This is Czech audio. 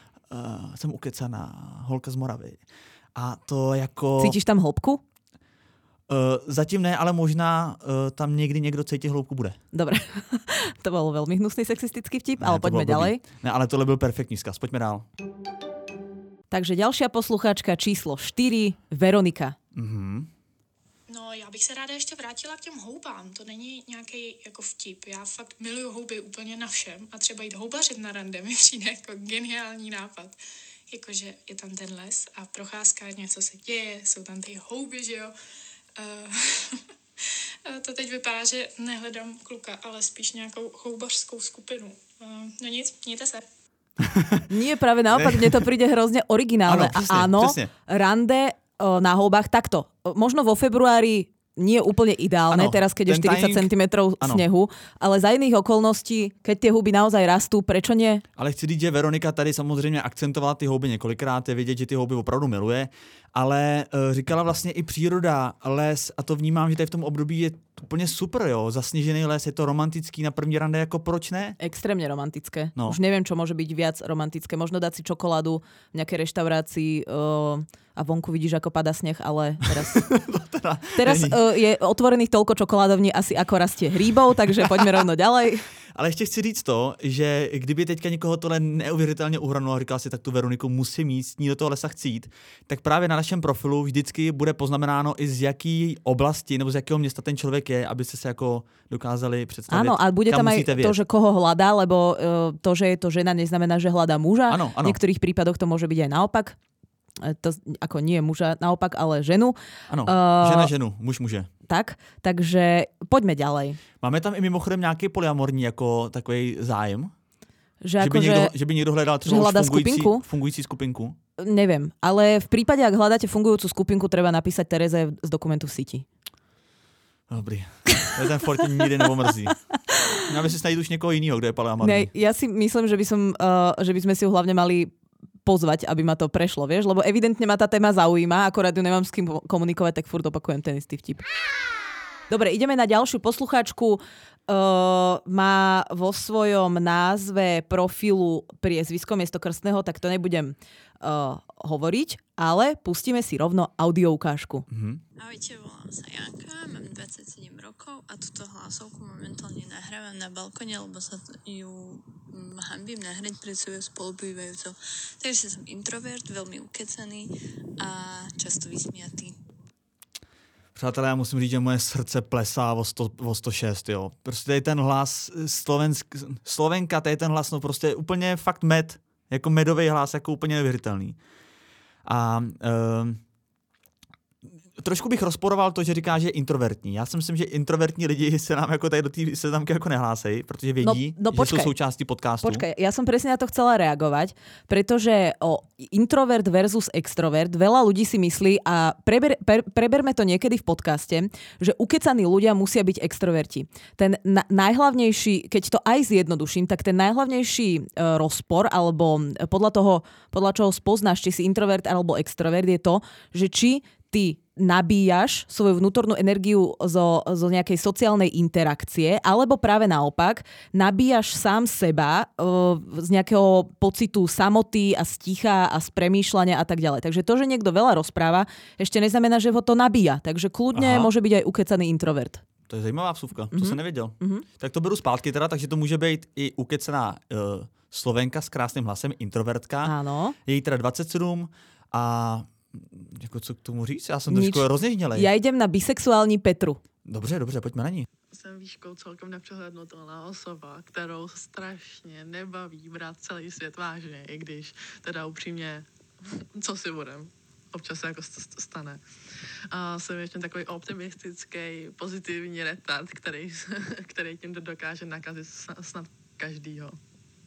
uh, jsem ukecaná, holka z Moravy. A to jako... Cítíš tam hloubku? Uh, zatím ne, ale možná uh, tam někdy někdo cítí hloubku bude. Dobre, to byl velmi hnusný sexistický vtip, ne, ale pojďme ďalej. Ne, ale tohle byl perfektní zkaz, pojďme dál. Takže ďalšia posluchačka číslo 4, Veronika. Mm-hmm. No, já bych se ráda ještě vrátila k těm houbám. To není nějaký jako vtip. Já fakt miluju houby úplně na všem a třeba jít houbařit na rande mi přijde jako geniální nápad. Jakože je tam ten les a procházka, něco se děje, jsou tam ty houby, že jo to teď vypadá, že nehledám kluka, ale spíš nějakou houbařskou skupinu. Uh, no nic, mějte se. Nie, práve naopak, mne to príde hrozne originálne. Ano, presne, a áno, presne. rande na houbách takto. Možno vo februári nie úplne ideálne, ano, teraz keď je 40 tajnik, cm snehu, ale za iných okolností, keď tie huby naozaj rastú, prečo nie? Ale chci říct, že Veronika tady samozřejmě akcentovala ty houby několikrát, je vidět, že ty houby opravdu miluje, ale uh, říkala vlastně i příroda, les a to vnímám, že tady v tom období je úplně super, jo. Zasněžený les, je to romantický na první rande, jako proč ne? Extrémně romantické. No. Už nevím, čo může být viac romantické. Možno dát si čokoládu v nějaké reštaurácii uh, a vonku vidíš, ako pada sneh, ale teraz, teda, teraz uh, je otvorených toľko čokoládovní asi ako rastie hríbov, takže poďme rovno ďalej. Ale ještě chci říct to, že kdyby teďka někoho tohle neuvěřitelně uhranulo a říkal si, tak tu Veroniku musím mít, s ní do toho lesa chci jít, tak právě na našem profilu vždycky bude poznamenáno i z jaký oblasti nebo z jakého města ten člověk je, abyste se jako dokázali představit. Áno, a bude tam viet. to, že koho hľadá, lebo uh, to, že je to žena, neznamená, že hľadá muža. Áno, áno. V niektorých prípadoch to môže byť aj naopak. E, to ako nie muža naopak, ale ženu. Ano, uh, žena ženu, muž muže. Tak, takže poďme ďalej. Máme tam i mimochodem nějaký polyamorní jako takový zájem? Že, že, ako, by někdo, že, že by někdo hledal třeba fungující, skupinku? fungující skupinku? Neviem, ale v prípade, ak hľadáte fungujúcu skupinku, treba napísať Tereze z dokumentu v síti. Dobrý. Je ten Fortin nikdy neomrzí. Měl by si najít už někoho jiného, kdo je polyamorní. Ne, ja si myslím, že by, som, uh, že by sme si ju hlavne mali pozvať, aby ma to prešlo, vieš? Lebo evidentne ma tá téma zaujíma, akorát ju nemám s kým komunikovať, tak furt opakujem ten istý vtip. Dobre, ideme na ďalšiu poslucháčku. Uh, má vo svojom názve profilu priezvisko miesto krstného, tak to nebudem uh, hovoriť, ale pustíme si rovno audio ukážku. Mm-hmm. Ahojte, volám sa Janka, mám 27 rokov a túto hlasovku momentálne nahrávam na balkone, lebo sa ju hambím nahrať pred svojou spolubývajúcou. Takže som introvert, veľmi ukecaný a často vysmiatý. Přátelé, já musím říct, že moje srdce plesá o, 100, o 106, jo. Prostě tady ten hlas, Slovensk, Slovenka, tady ten hlas, no prostě úplně fakt med, jako medový hlas, jako úplně neuvěřitelný. A uh, trošku bych rozporoval to, že říká, že je introvertní. Já si myslím, že introvertní lidi se nám jako tady do té seznamky jako nehlásejí, protože vědí, no, no, počkej, že jsou součástí podcastu. Počkaj, ja som presne na to chcela reagovať, pretože o introvert versus extrovert veľa ľudí si myslí a preber, pre, preberme to niekedy v podcaste, že ukecaní ľudia musia byť extroverti. Ten na, najhlavnejší, keď to aj zjednoduším, tak ten najhlavnejší e, rozpor, alebo podľa toho, podľa čoho spoznáš, či si introvert alebo extrovert, je to, že či ty nabíjaš svoju vnútornú energiu zo, zo nejakej sociálnej interakcie, alebo práve naopak, nabíjaš sám seba uh, z nejakého pocitu samoty a sticha a z premýšľania a tak ďalej. Takže to, že niekto veľa rozpráva, ešte neznamená, že ho to nabíja. Takže kľudne Aha. môže byť aj ukecaný introvert. To je zajímavá vsuvka, to mm-hmm. jsem nevěděl. Mm-hmm. Tak to beru zpátky teda, takže to může být i ukecená uh, Slovenka s krásným hlasem, introvertka. Áno. Je jí teda 27 a jako co k tomu říct? Já jsem trošku rozněžnělej. Já jdem na bisexuální Petru. Dobře, dobře, pojďme na ní. Jsem výškou celkem nepřehlednutelná osoba, kterou strašně nebaví brát celý svět vážně, i když teda upřímně, co si budem, občas se jako stane. A jsem ještě takový optimistický, pozitivní retard, který, který tím dokáže nakazit snad každýho.